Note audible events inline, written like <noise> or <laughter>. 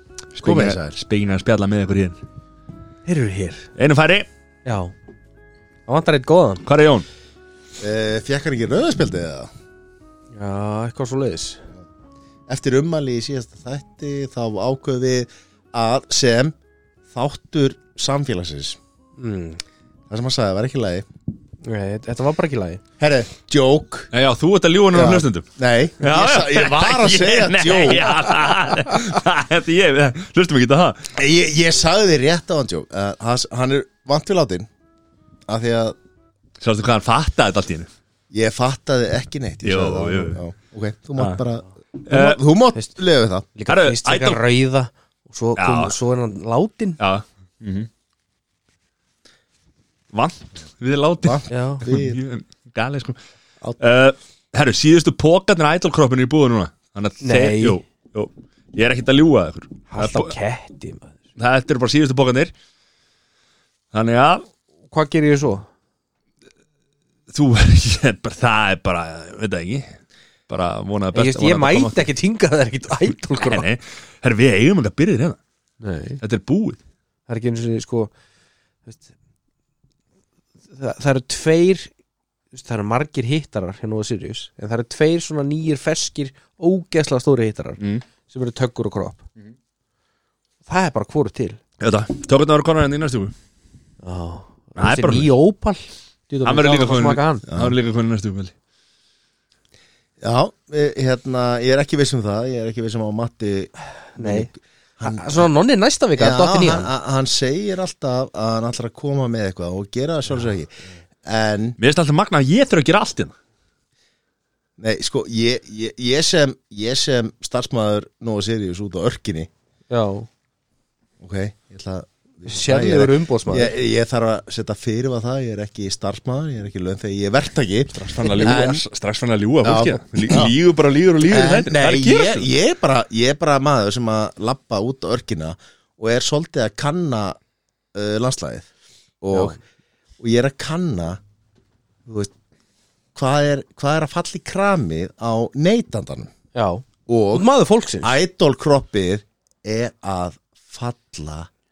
Komið þið sæl Spegin að spjalla með ykkur hér Þeir eru hér Einu færi, Já Það vantar eitt góðan hvað er Jón? Fjekk Eh, hann ekki rauðarspjaldið eða? Já, eitthvað svo leiðis Eftir ummæli í síðasta þætti þá ákveðum við að sem þáttur samfélagsins mm. Hmm. Það sem hann sagði var ekki lægi Nei, Þetta var bara ekki lagi Herre, joke Já, já, þú ert að ljúa Já. núna hlustundum Nei, Já, ég, já. sa- ég <laughs> var að segja Nei, joke já, <laughs> það- það- Þetta er ég, við- hlustum ekki að það Eh, Ég, ég sagði þér rétt á hann joke uh, hans, Hann er vant við látin Af því að Sástu hvað hann fattaði þetta allt í hennu ég fattaði ekki neitt ég Jú, sagði það. jú. Já, Ok, þú mátt Ah. bara Þú mátt- Þú mátt lega við það Líka Herru, fyrst I eitthvað don't- rauða Og svo, Já. kom, svo er hann látin Já Mhm. Vant, við láti Vant Já við Gali sko uh, Herru, síðustu pókarnir ædolkroppinu í búið núna Þannig að Nei. jú, jú, Ég er ekkert að ljúga ykkur Það er Alltaf po- ketti maður Þetta eru bara síðustu pókarnir Þannig að Hvað gerir ég svo? þú <laughs> er ég, bara, það er bara, veit það ekki bara vonaði Ég, best veist, ég mæti ekkert hingað það er ekkert sko. ædolkur Nei, herru, við eigum ekki að byrja þér hérna Nei Þetta er búið Það er ekki eins og sko þú veist, það, það eru tveir þú veist, það eru margir hittarar hérna á Sirius en það eru tveir svona nýjir feskir ógeðslega stóri hittarar Mm. Mhm. sem eru töggur og kropp það er bara hvoru til Þetta, tókarnar voru konar enn hérna í næstu viku oh. Það er þessi bara- nýja ópal Djú, Hann verður líka komið komin smaka hann Hann verður líka komin í næstu viku held ég. Já, eh, hérna, ég er ekki viss um það Ég er ekki viss um að Matti nei hann, svona nonni næsta vika Já, dottin í hann, hann hann- hann segir alltaf að hann ætlar að koma með eitthvað og gera það sjálfsög ekki en, Mér finnst alltaf magna að ég þurfa að gera allt hérna nei, sko ég, ég, ég sem, ég sem starfsmæður Nóa Sirius út á örkinni já ok, ég ætla að sérlegur Ég, umbóðsmaður ég þarf að setja fyrir að það, ég er ekki starfsmæður, ég er ekki laun þegar ég er verktaki Fann að ljúga, En- strax fann að ljúga Já. fólki hérna. Lí- Lígur bara lígur og lígur í En, þættinum. Það er að nei, ég, gerast hérna. ég, er bara, ég er bara maður sem að lappa út á örkina og er svolítið að kanna uh, landslæðið og, og ég er að kanna þú veist, hvað, er, hvað er að falla í kramið á neytandanum já og og maður fólksins idolkroppið er að falla